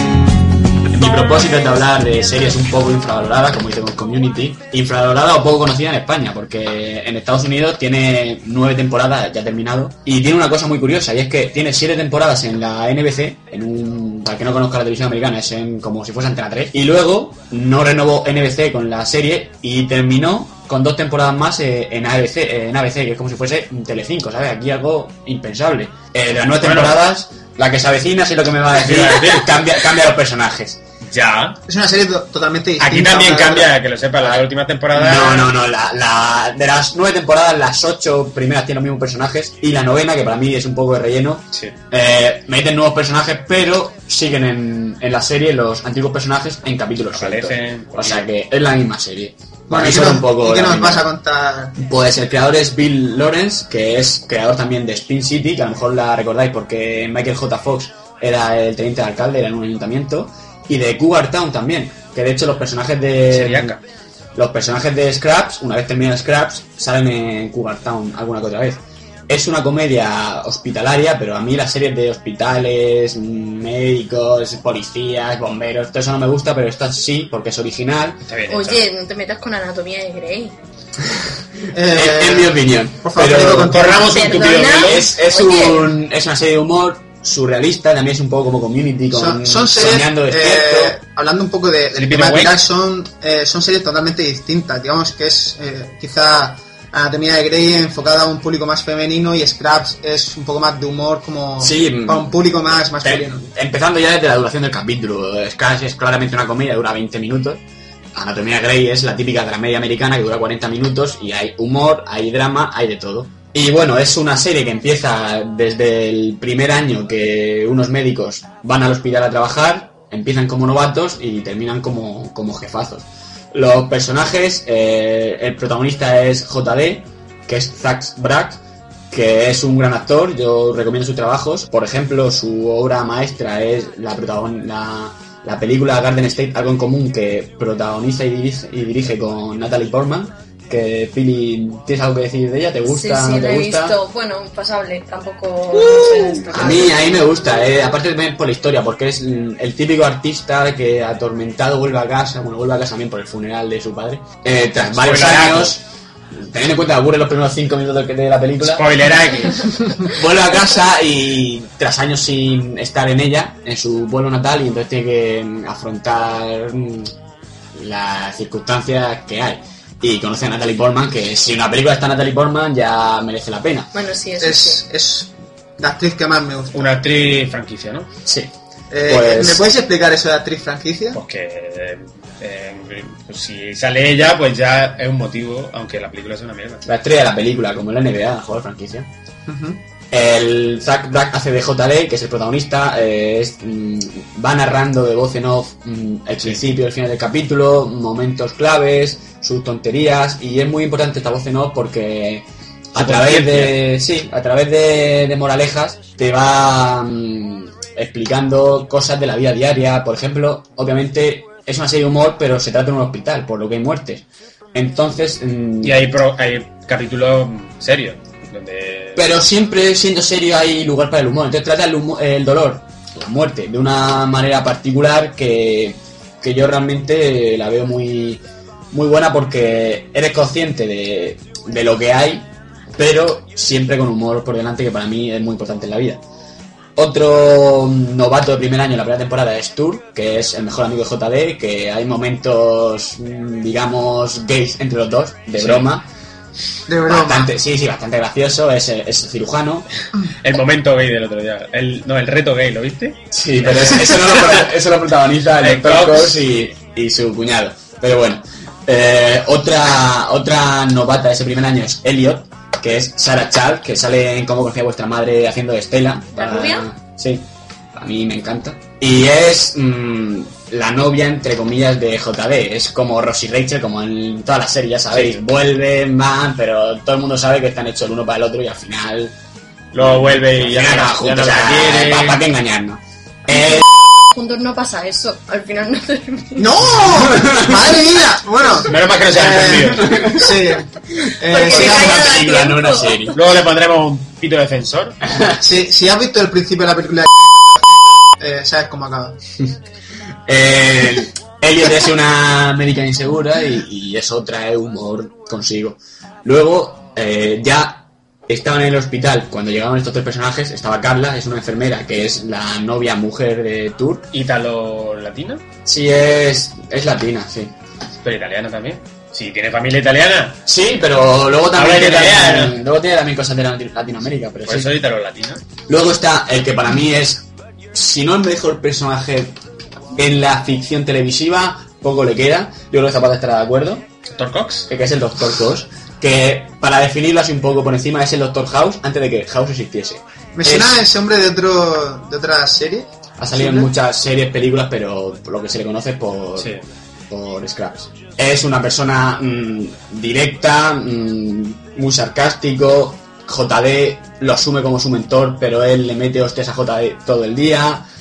Mi propósito es de hablar de series un poco infravaloradas, como hice con Community. Infravalorada o poco conocida en España, porque en Estados Unidos tiene nueve temporadas, ya terminado. Y tiene una cosa muy curiosa, y es que tiene siete temporadas en la NBC, en un... Para el que no conozca la televisión americana, es en, como si fuese Antena 3. Y luego no renovó NBC con la serie y terminó con dos temporadas más eh, en ABC, eh, en ABC, que es como si fuese Telecinco, ¿sabes? Aquí algo impensable. Eh, de las nueve Bueno. temporadas, la que se avecina, sé lo que me va a decir, iba a decir. cambia, cambia los personajes. Ya. Es una serie to- totalmente distinta. Aquí también una de cambia, otra. que lo sepa, la última temporada. No, no, no. La, la- de las nueve temporadas, las ocho primeras tienen los mismos personajes. Y la novena, que para mí es un poco de relleno, Sí. eh, meten nuevos personajes, pero siguen en, en la serie los antiguos personajes en capítulos sueltos. Aparecen. O sea que es la misma serie. Bueno, Para ¿y mí qué son nos- un poco ¿y qué la nos misma. vas a contar? Pues el creador es Bill Lawrence, que es creador también de Spin City, que a lo mejor la recordáis porque Michael J. Fox era el teniente de alcalde, era en un ayuntamiento, y de Cougar Town también, que de hecho los personajes de... Seriaca. Los personajes de Scraps, una vez terminan Scraps, salen en Cougar Town alguna que otra vez. Es una comedia hospitalaria, pero a mí las series de hospitales, mm, médicos, policías, bomberos, todo eso no me gusta, pero esta sí, porque es original. Está bien. hecho. Oye, no te metas con anatomía de Grey. Eh, en, en mi opinión. por favor, pero- Perico, contad. Corramos un tupido Perdona. velo. es, es Oye. un- es una serie de humor surrealista, también es un poco como community, con Son, son series, soñando eh, despierto. hablando un poco de, del Sleeping tema de Awake. Pilar, son, eh, son series totalmente distintas. Digamos que es eh, quizá Anatomía de Grey enfocada a un público más femenino y Scraps es un poco más de humor como Sí, para un público más Te- masculino. empezando ya desde la duración del capítulo, es, casi- es claramente una comedia, dura 20 minutos. Anatomía Grey es la típica dramedia americana que dura 40 minutos y hay humor, hay drama, hay de todo. Y bueno, es una serie que empieza desde el primer año que unos médicos van al hospital a trabajar, empiezan como novatos y terminan como, como jefazos. Los personajes, eh, el protagonista es JD, que es Zack Brack, que es un gran actor, yo recomiendo sus trabajos. Por ejemplo, su obra maestra es la, protagon- la, la película Garden State, algo en común, que protagoniza y dirige, y dirige con Natalie Portman. Que Pili, ¿tienes algo que decir de ella? ¿Te gusta? sí, sí, ¿No la te he gusta? Uh, visto. Bueno, pasable, tampoco. A mí, a mí me gusta, eh, aparte también por la historia, porque es mm, el típico artista que atormentado vuelve a casa, bueno, vuelve a casa también por el funeral de su padre, eh, tras varios Spoilerazo. años, teniendo en cuenta que ocurre los primeros cinco minutos de la película, Spoiler X. vuelve a casa y tras años sin estar en ella, en su pueblo natal, y em, entonces tiene que mm, afrontar mm, las circunstancias que hay. y conoce a Natalie Portman, que si una película está Natalie Portman ya merece la pena. Bueno, sí, eso Es, sí. es la actriz que más me gusta. Una actriz franquicia, ¿no? Sí. Eh, Pues- ¿Me puedes explicar eso de actriz franquicia? Pues que eh, eh, pues si sale ella, pues ya es un motivo, aunque la película es una mierda. La estrella de la película, como en la NBA, juego de franquicia. Ujú. El Zack Black hace de JL, que es el protagonista, eh, es, mm, va narrando de voz en off mm, el principio, el final del capítulo, momentos claves, sus tonterías, y es muy importante esta voz en off porque a Su través de conciencia. sí, a través de, de moralejas te va mm, explicando cosas de la vida diaria. Por ejemplo, obviamente es una serie de humor, pero se trata de un hospital, por lo que hay muertes. Entonces, mm, Y hay, pro- hay capítulos serios, donde... pero siempre siendo serio hay lugar para el humor. Entonces trata el, humo- el dolor, la muerte, de una manera particular que, que yo realmente la veo muy, muy buena porque eres consciente de, de lo que hay, pero siempre con humor por delante, que para mí es muy importante en la vida. Otro novato de primer año en la primera temporada es Tour, que es el mejor amigo de JD, que hay momentos, mm, digamos, gays entre los dos, de Sí. broma. De broma. Bastante, sí, sí, bastante gracioso, es, es cirujano, El momento gay del otro día. El, no, el reto gay, ¿lo viste? Sí, pero es- eso, no lo, pro- eso lo protagoniza el El doctor Cox. Cox y, y su cuñado. Pero bueno, eh, otra, otra novata de ese primer año es Elliot, que es Sarah Charles, que sale en Cómo conocía vuestra madre haciendo de Estela. ¿La Para- rubia? Sí, a mí me encanta. Y es mm, la novia, entre comillas, de JD. Es como Rosie Rachel, como en toda la serie, ya sabéis. Sí. Vuelven, van, pero todo el mundo sabe que están hechos el uno para el otro y al final Luego vuelve y ya, Eh, ya, no- nada ya no juntos. la quiere. ¿Para qué engañarnos? Eh, Juntos no pasa eso. Al final no Mm. ¡No! ¡Madre mía! Bueno. Menos mal que no se eh, han entendido. sí. Eh, Porque si, se has, cae- una caiga película, tiempo. no una serie. Luego le pondremos un pito defensor. si- si has visto el principio de la película, eh, sabes cómo acaba. Eh, Elliot es una médica insegura y, y eso trae humor consigo. Luego, eh, ya estaban en el hospital cuando llegaban estos tres personajes. Estaba Carla, es una enfermera que es la novia mujer de Tour. Ítalo latina, Sí, es, es latina, sí. pero italiana también. Si tiene familia italiana, Sí, pero luego también Habla tiene, italiano. luego tiene también cosas de Latino- Latinoamérica. Pero pues sí. eso es ítalo latina. Luego está el que para mí es, si no el mejor personaje en la ficción televisiva, poco le queda. Yo creo que Zapata estará de acuerdo, Doctor Cox. que es el Doctor House, que para definirlo así un poco por encima es el Doctor House antes de que House existiese. Me Es- suena ese hombre de otro de otra serie. Ha salido en ¿Suena? muchas series, películas, pero por lo que se le conoce es por, Sí. por Scraps. Es una persona mm, directa, mm, muy sarcástico. JD lo asume como su mentor, pero él le mete hostias a JD todo el día.